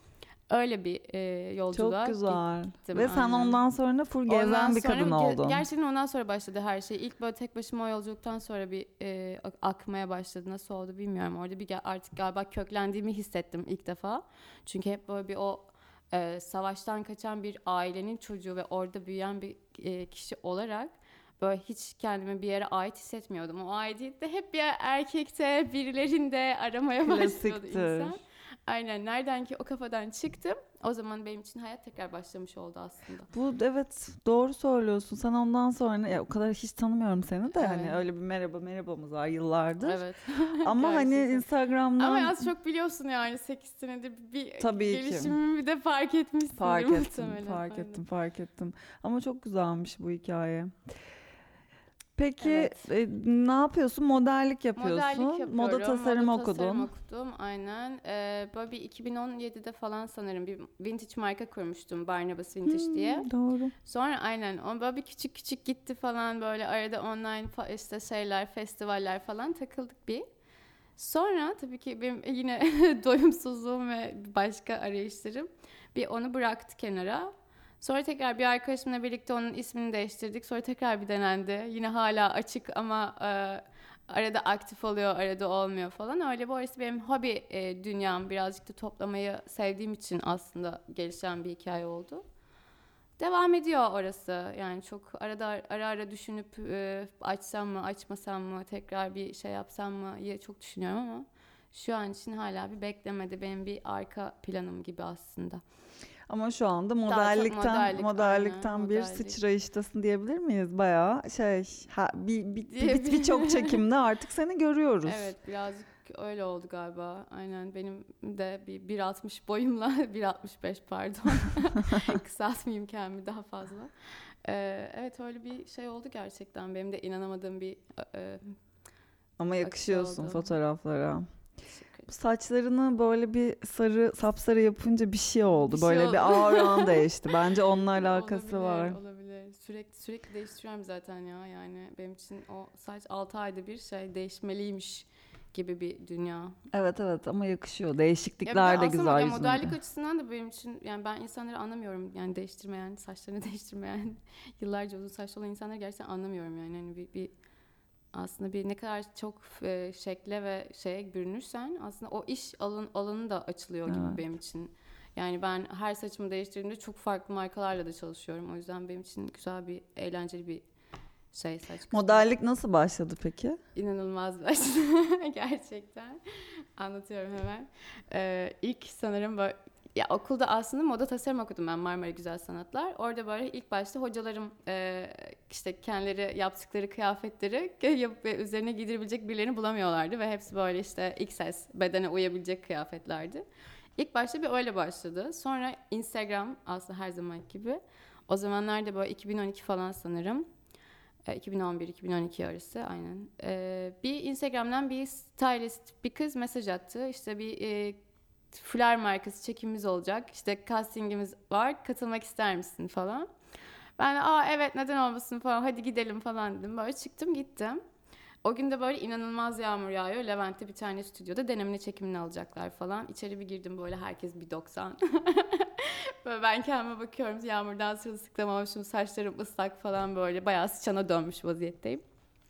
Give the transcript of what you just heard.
Öyle bir e, yolculuğa Çok güzel. gittim, Ve sen aynen. ondan sonra full gezen Ondan bir sonra kadın ge- oldun. Gerçekten ondan sonra başladı her şey. İlk böyle tek başıma o yolculuktan sonra bir e, ak- akmaya başladı. Nasıl oldu bilmiyorum. Orada bir artık galiba köklendiğimi hissettim ilk defa. Çünkü hep böyle bir o e, savaştan kaçan bir ailenin çocuğu ve orada büyüyen bir e, kişi olarak böyle hiç kendimi bir yere ait hissetmiyordum. O aidiyet de hep bir erkekte, birilerinde aramaya başlıyordu Klasiktir. insan. Aynen. Nereden ki o kafadan çıktım. O zaman benim için hayat tekrar başlamış oldu aslında. Bu evet doğru söylüyorsun. Sen ondan sonra ya o kadar hiç tanımıyorum seni de hani Evet. öyle bir merhaba merhabamız var yıllardır. Evet. Ama hani. Instagram'dan Ama az çok biliyorsun yani 8 senedir bir Tabii ki. gelişimimi de fark etmişsin. fark ettim, muhtemelen. fark Aynen. ettim, fark ettim. Ama çok güzelmiş bu hikaye. Peki Evet. e, ne yapıyorsun? Modellik yapıyorsun. Modellik yapıyorum. Moda tasarım moda okudun. tasarım okudum aynen. Ee, böyle bir 2017'de falan sanırım bir vintage marka kurmuştum Barnabas Vintage Hmm, diye. Doğru. Sonra aynen o böyle bir küçük küçük gitti falan böyle arada online fa- işte şeyler festivaller falan takıldık bir. Sonra tabii ki benim yine doyumsuzluğum ve başka arayışlarım bir onu bıraktı kenara. Sonra tekrar bir arkadaşımla birlikte onun ismini değiştirdik. Sonra tekrar bir denendi. Yine hala açık ama e, arada aktif oluyor, arada olmuyor falan. Öyle bu orası benim hobi e, dünyam. Birazcık da toplamayı sevdiğim için aslında gelişen bir hikaye oldu. Devam ediyor orası. Yani çok arada ara ara düşünüp e, açsam mı, açmasam mı, tekrar bir şey yapsam mı diye çok düşünüyorum ama şu an için hala bir beklemedi. Benim bir arka planım gibi aslında. Ama şu anda çok modellikten modellik, modellikten aynen, bir modellik. sıçrayıştasın diyebilir miyiz? Bayağı şey ha, bir, bir, bir, Diyebilirim. birçok çekimde artık seni görüyoruz. Evet birazcık öyle oldu galiba. Aynen benim de bir 1.60 boyumla 1.65 pardon. Kısaltmayayım kendimi daha fazla. Ee, evet öyle bir şey oldu gerçekten. Benim de inanamadığım bir e, Ama yakışıyorsun fotoğraflara. Saçlarını böyle bir sarı sapsarı yapınca bir şey oldu. Bir şey böyle oldu. bir auran değişti. Bence onunla alakası olabilir, var. Olabilir. Sürekli sürekli değiştiriyorum zaten ya. Yani benim için o saç 6 ayda bir şey değişmeliymiş gibi bir dünya. Evet evet ama yakışıyor. Ya Değişiklikler de aslında güzel ya yüzünde. modellik açısından da benim için yani ben insanları anlamıyorum yani değiştirmeyen, saçlarını değiştirmeyen, yıllarca uzun saçlı olan insanları gerçekten anlamıyorum yani. Hani bir, bir aslında bir ne kadar çok e, şekle ve şeye bürünürsen aslında o iş alan, alanı da açılıyor gibi Evet. benim için. Yani ben her saçımı değiştirdiğimde çok farklı markalarla da çalışıyorum. O yüzden benim için güzel bir, eğlenceli bir şey saç kısmı. Modellik nasıl başladı peki? İnanılmaz başladı gerçekten. Anlatıyorum hemen. Ee, ilk sanırım Ya okulda aslında moda tasarım okudum ben Marmara Güzel Sanatlar. Orada böyle ilk başta hocalarım e, işte kendileri yaptıkları kıyafetleri yapıp ve üzerine giydirebilecek birilerini bulamıyorlardı ve hepsi böyle işte XS bedene uyabilecek kıyafetlerdi. İlk başta bir öyle başladı. Sonra Instagram aslında her zaman gibi. O zamanlarda böyle 2012 falan sanırım. 2011-2012 arası aynen. Ee, bir Instagram'dan bir stylist bir kız mesaj attı. İşte bir e, fular markası çekimimiz olacak. İşte castingimiz var. Katılmak ister misin falan. Ben aa evet neden olmasın falan hadi gidelim falan dedim. Böyle çıktım gittim. O gün de böyle inanılmaz yağmur yağıyor. Levent'te bir tane stüdyoda denemini çekimini alacaklar falan. İçeri bir girdim böyle herkes bir 90. böyle ben kendime bakıyorum yağmurdan sırılsıklam saçlarım ıslak falan böyle bayağı sıçana dönmüş vaziyetteyim.